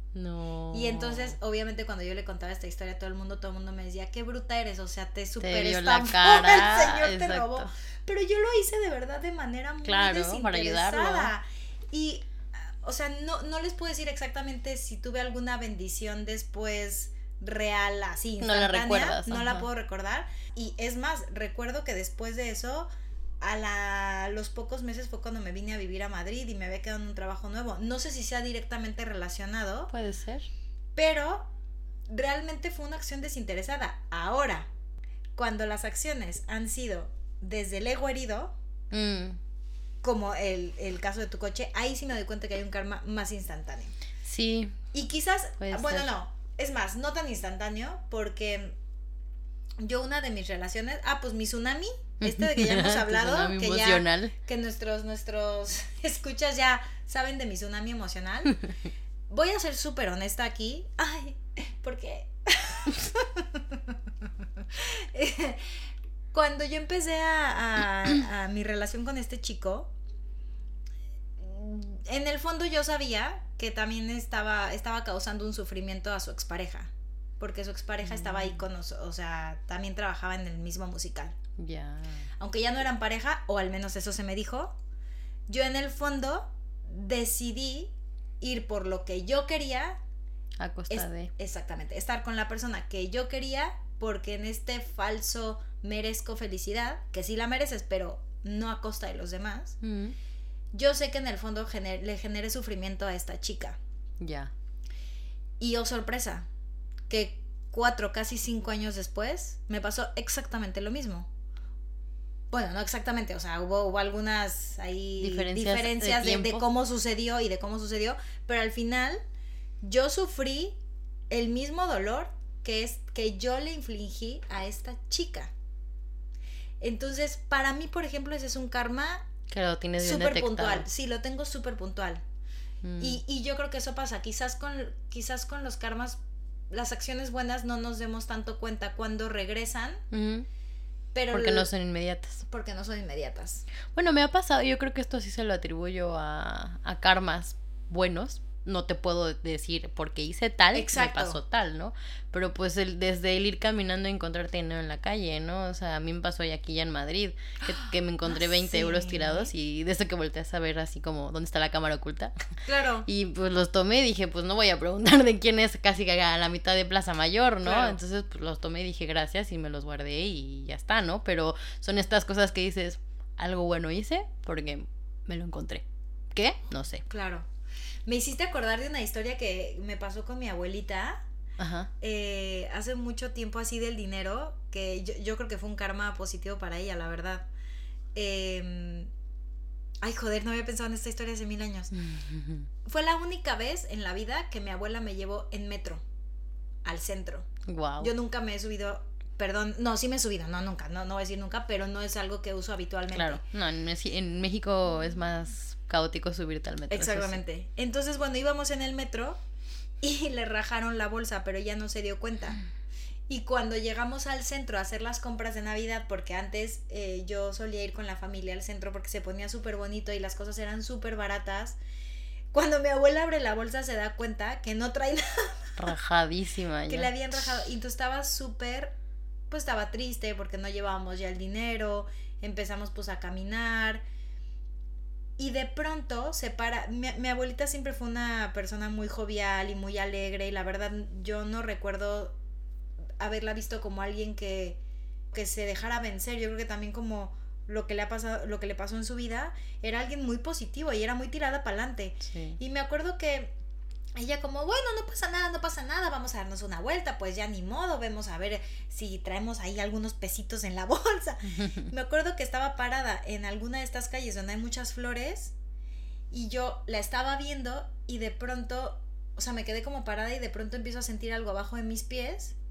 No. Y entonces, obviamente, cuando yo le contaba esta historia a todo el mundo, todo el mundo me decía, qué bruta eres, o sea, te super la cara, el señor te robó. Pero yo lo hice de verdad de manera muy claro, para ayudarlo. Y, o sea, no, no les puedo decir exactamente si tuve alguna bendición después real, así. No la recuerdas. No la puedo recordar. Y es más, recuerdo que después de eso a la, los pocos meses fue cuando me vine a vivir a Madrid y me había quedado en un trabajo nuevo. No sé si sea directamente relacionado. Puede ser. Pero realmente fue una acción desinteresada. Ahora, cuando las acciones han sido desde el ego herido, mm. como el, el, caso de tu coche, ahí sí me doy cuenta que hay un karma más instantáneo. Sí. Y quizás, bueno, no, es más, no tan instantáneo, porque yo una de mis relaciones, ah, pues mi tsunami, este de que ya hemos hablado, que ya que nuestros nuestros escuchas ya saben de mi tsunami emocional. Voy a ser súper honesta aquí. Ay, porque cuando yo empecé a, a mi relación con este chico, en el fondo yo sabía que también estaba, estaba causando un sufrimiento a su expareja porque su expareja estaba ahí mm. con nosotros, o sea, también trabajaba en el mismo musical. Ya. Aunque ya no eran pareja, o al menos eso se me dijo, yo en el fondo decidí ir por lo que yo quería. A costa de. Exactamente, estar con la persona que yo quería, porque en este falso merezco felicidad, que sí la mereces, pero no a costa de los demás. Mm. Yo sé que en el fondo le generé sufrimiento a esta chica. Ya. Y oh sorpresa, cuatro, casi cinco años después, me pasó exactamente lo mismo. bueno, no exactamente, o sea, hubo, algunas ahí diferencias, de, de, cómo sucedió y de cómo sucedió, pero al final yo sufrí el mismo dolor que es que yo le infligí a esta chica. Entonces, para mí, por ejemplo, ese es un karma que lo tienes súper puntual. Sí, lo tengo súper puntual. Mm. Y, yo creo que eso pasa. Quizás con, quizás con los karmas, las acciones buenas no nos demos tanto cuenta cuando regresan. Pero porque no son inmediatas. Porque no son inmediatas. Bueno, me ha pasado, yo creo que esto sí se lo atribuyo a, a karmas buenos, no te puedo decir porque hice tal, Exacto. me pasó tal, ¿no? Pero pues el, desde el ir caminando y encontrarte dinero en la calle, ¿no? O sea, a mí me pasó aquí ya en Madrid, que, me encontré 20 ah, euros tirados y desde que volteé a saber así como dónde está la cámara oculta. Claro. Y pues los tomé y dije, pues no voy a preguntar de quién es casi a la mitad de Plaza Mayor, ¿no? Entonces pues los tomé y dije gracias y me los guardé y ya está, ¿no? Pero son estas cosas que dices, algo bueno hice porque me lo encontré. ¿Qué? No sé. Claro. Me hiciste acordar de una historia que me pasó con mi abuelita. Ajá. Eh, hace mucho tiempo así del dinero, que yo, creo que fue un karma positivo para ella, la verdad. Em, ay, joder, no había pensado en esta historia hace mil años. fue la única vez en la vida que mi abuela me llevó en metro al centro. Wow. Yo nunca me he subido Perdón, no, sí me he subido, no, nunca, no, no voy a decir nunca, pero no es algo que uso habitualmente. Claro, no, en, en México es más caótico subirte al metro. Exactamente. Entonces, bueno, íbamos en el metro y le rajaron la bolsa, pero ella no se dio cuenta. Y cuando llegamos al centro a hacer las compras de Navidad, porque antes eh, yo solía ir con la familia al centro porque se ponía súper bonito y las cosas eran súper baratas, cuando mi abuela abre la bolsa se da cuenta que no trae nada. Rajadísima. que le habían rajado. Y entonces estaba súper, pues estaba triste porque no llevábamos ya el dinero, empezamos pues a caminar y de pronto se para, mi, abuelita siempre fue una persona muy jovial y muy alegre y la verdad yo no recuerdo haberla visto como alguien que, que se dejara vencer. Yo creo que también como lo que le ha pasado, lo que le pasó en su vida, era alguien muy positivo y era muy tirada para adelante. Y me acuerdo que ella como, bueno, no pasa nada, no pasa nada, vamos a darnos una vuelta, pues ya ni modo, vemos a ver si traemos ahí algunos pesitos en la bolsa. Me acuerdo que estaba parada en alguna de estas calles donde hay muchas flores y yo la estaba viendo y de pronto, o sea, me quedé como parada y de pronto empiezo a sentir algo abajo de mis pies